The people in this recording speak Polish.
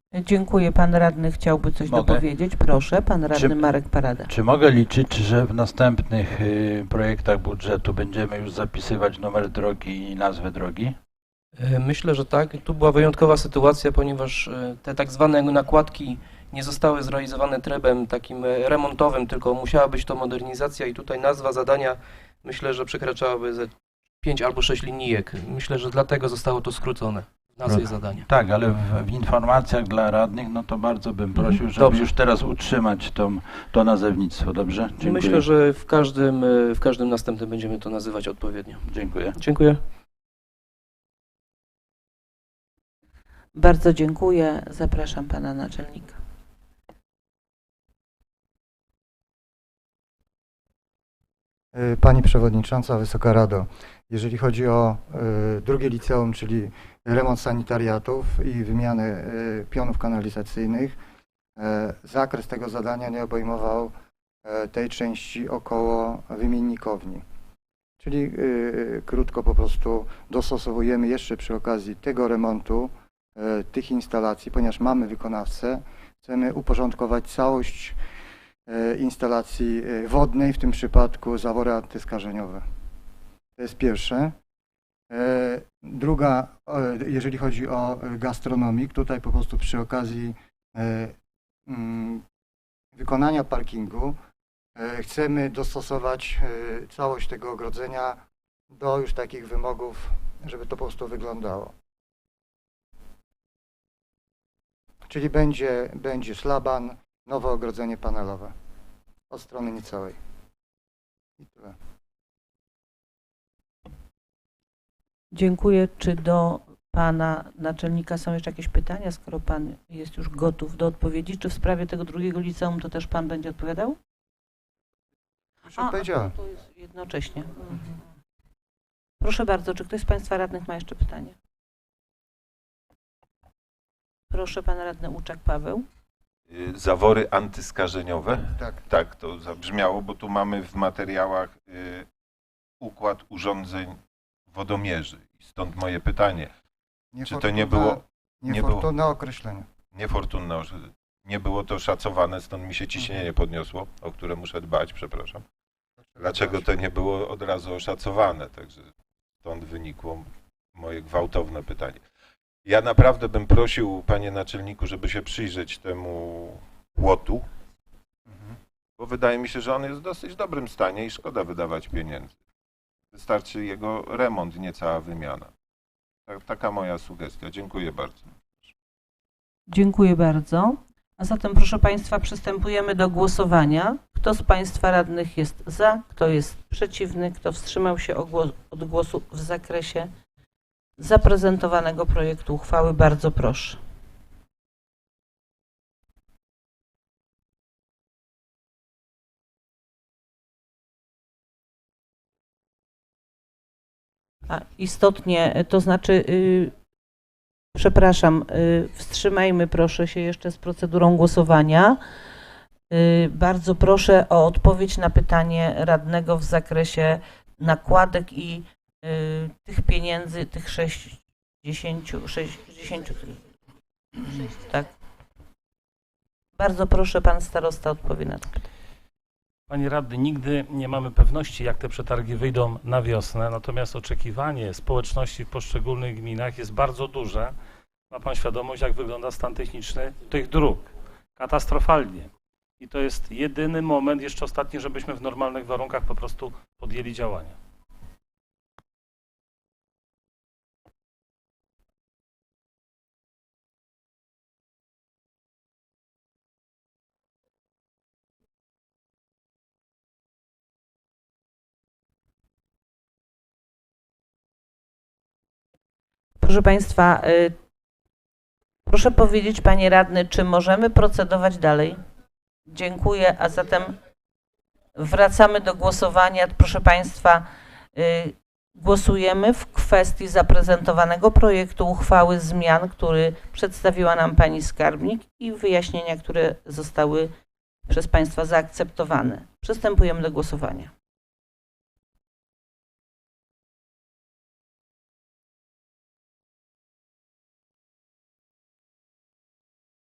Dziękuję. Pan radny chciałby coś Mogę? dopowiedzieć. Proszę, pan radny Czy- Marek Parada. Czy mogę liczyć, że w następnych y, projektach budżetu będziemy już zapisywać numer drogi i nazwę drogi? E, Myślę, że tak. Tu była wyjątkowa sytuacja, ponieważ e, te tak zwane nakładki nie zostały zrealizowane trybem takim e, remontowym, tylko musiała być to modernizacja i tutaj nazwa zadania myślę, że przekraczałaby ze 5 albo 6 linijek. Myślę, że dlatego zostało to skrócone w nazwie Dobra. zadania. Tak, ale w, w informacjach dla radnych, no to bardzo bym prosił, żeby Dobrze. już teraz utrzymać tą, to nazewnictwo, dobrze? Dziękuję. Myślę, że w każdym, e, w każdym następnym będziemy to nazywać odpowiednio. Dziękuję. Dziękuję. Bardzo dziękuję. Zapraszam pana naczelnika. Pani Przewodnicząca, Wysoka Rado, jeżeli chodzi o y, drugie liceum, czyli remont sanitariatów i wymianę y, pionów kanalizacyjnych, y, zakres tego zadania nie obejmował y, tej części około wymiennikowni. Czyli y, krótko po prostu dostosowujemy jeszcze przy okazji tego remontu y, tych instalacji, ponieważ mamy wykonawcę, chcemy uporządkować całość instalacji e, wodnej, w tym przypadku zawory antyskażeniowe. To jest pierwsze. E, Druga, e, jeżeli chodzi o e, gastronomik, tutaj po prostu przy okazji e, mm, wykonania parkingu e, chcemy dostosować e, całość tego ogrodzenia do już takich wymogów, żeby to po prostu wyglądało. Czyli będzie, będzie szlaban, nowe ogrodzenie panelowe od strony niecałej. I tyle. Dziękuję. Czy do pana naczelnika są jeszcze jakieś pytania, skoro pan jest już gotów do odpowiedzi? Czy w sprawie tego drugiego liceum to też pan będzie odpowiadał? Już odpowiedziałem. to jest jednocześnie. Proszę bardzo, czy ktoś z państwa radnych ma jeszcze pytanie? Proszę, pan radny Łuczak Paweł. Y, Zawory antyskażeniowe? Tak. Tak, to zabrzmiało, bo tu mamy w materiałach y, układ urządzeń wodomierzy. Stąd moje pytanie. Czy to nie było nie było- Niefortunne określenie. niefortunne, nie było to szacowane, stąd mi się ciśnienie podniosło, o które muszę dbać, przepraszam. Dlaczego to nie było od razu oszacowane? Także stąd wynikło moje gwałtowne pytanie. Ja naprawdę bym prosił, panie naczelniku, żeby się przyjrzeć temu płotu, Mhm. bo wydaje mi się, że on jest w dosyć dobrym stanie i szkoda wydawać pieniędzy. Wystarczy jego remont, nie cała wymiana. Tak, taka moja sugestia. Dziękuję bardzo. Dziękuję bardzo. A zatem, proszę Państwa, przystępujemy do głosowania. Kto z Państwa radnych jest za, kto jest przeciwny, kto wstrzymał się od głosu w zakresie zaprezentowanego projektu uchwały? Bardzo proszę. A istotnie, to znaczy, y, przepraszam, y, wstrzymajmy proszę się jeszcze z procedurą głosowania. Y, Bardzo proszę o odpowiedź na pytanie radnego w zakresie nakładek i y, tych pieniędzy, tych 60, 60, tak. Bardzo proszę, pan starosta odpowie na to pytanie. Panie radny, nigdy nie mamy pewności, jak te przetargi wyjdą na wiosnę, natomiast oczekiwanie społeczności w poszczególnych gminach jest bardzo duże. Ma pan świadomość, jak wygląda stan techniczny tych dróg? Katastrofalnie. I to jest jedyny moment, jeszcze ostatni, żebyśmy w normalnych warunkach po prostu podjęli działania. Proszę Państwa, y, proszę powiedzieć, Panie Radny, czy możemy procedować dalej? Dziękuję, a zatem wracamy do głosowania. Proszę Państwa, y, głosujemy w kwestii zaprezentowanego projektu uchwały zmian, który przedstawiła nam Pani Skarbnik i wyjaśnienia, które zostały przez Państwa zaakceptowane. Przystępujemy do głosowania.